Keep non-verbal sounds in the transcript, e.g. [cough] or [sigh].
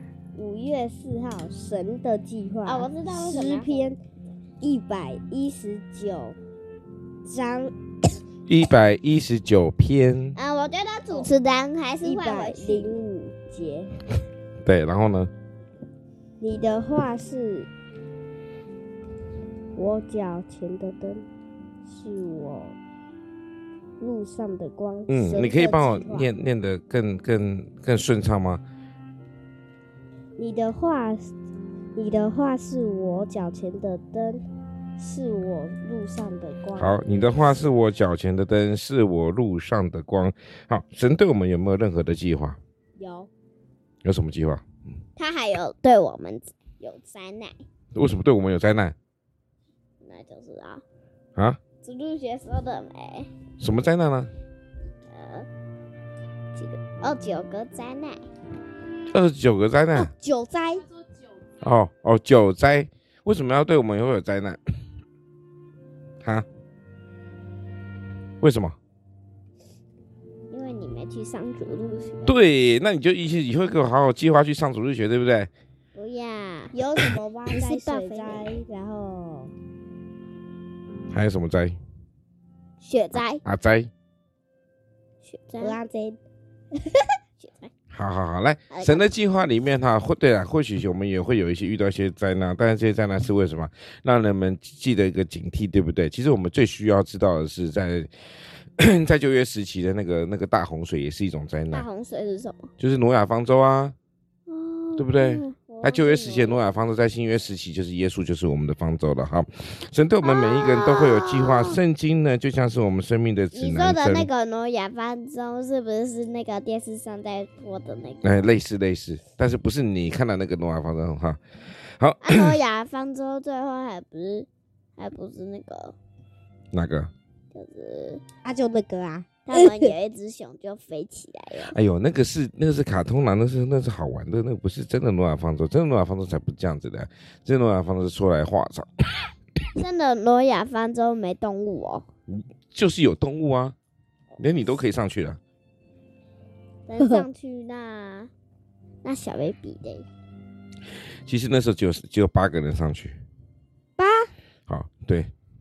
五月四号，神的计划啊我知道为什么诗要篇一百一十九章一百一十九篇。嗯，我觉得主持人还是一换百回去零。五节。对，然后呢？你的话是我脚前的灯，是我路上的光。神嗯，你可以的帮我计划念念得更更更顺畅吗？你的话，你的话是我脚前的灯，是我路上的光。好，你的话是我脚前的灯，是我路上的光。好，神对我们有没有任何的计划？有有什么计划？他还有对我们有灾难，为什么对我们有灾难那就是啊，啊？子路学说的没，什么灾难呢、呃，几个哦，九个灾难，二十九个灾难九灾，哦哦，九灾为什么要对我们会有灾难？哈？为什么？因为你没去上主路学，对，那你就一起以后给我好好计划去上主日学，对不对？不要有什么蛙灾、是大水肥灾，然后还有什么灾？雪灾，阿灾。雪灾鹅，啊贼。雪灾，好好好，来，哎神的计划里面哈，或对啊，或许我们也会有一些遇到一些灾难，但是这些灾难是为什么？让人们记得一个警惕，对不对？其实我们最需要知道的是在， [clears throat] 在旧约时期的那个那个大洪水也是一种灾大难，洪水是什么？就是挪亚方舟啊，哦对不对？我忘那旧约记时期的了诺亚方舟，在新约时期就是耶稣，就是我们的方舟了哈。神对我们每一个人都会有计划，啊圣经呢就像是我们生命的指你说南的那针，个挪亚方舟是不是那个电视上在播的 [laughs] 那个？哎，类似类似，但是不是你看到那个诺亚方舟哈？好，啊，挪亚方舟最后还不是还不是那个，那个？就是啊，就那个啊，他们有一只熊就飞起来 [laughs] 了。哎呦，那个是那个是卡通啦，那是那是好玩的，那个不是真的诺亚方舟，真的诺亚方舟才不这样子的，真的诺亚方舟是说来话长，真的，挪亚方舟没动物 [laughs] 哦，就是有动物啊，连你都可以上去了。能上去那那小 baby 嘞，其实那时候只有只有八个人上去，八，好，对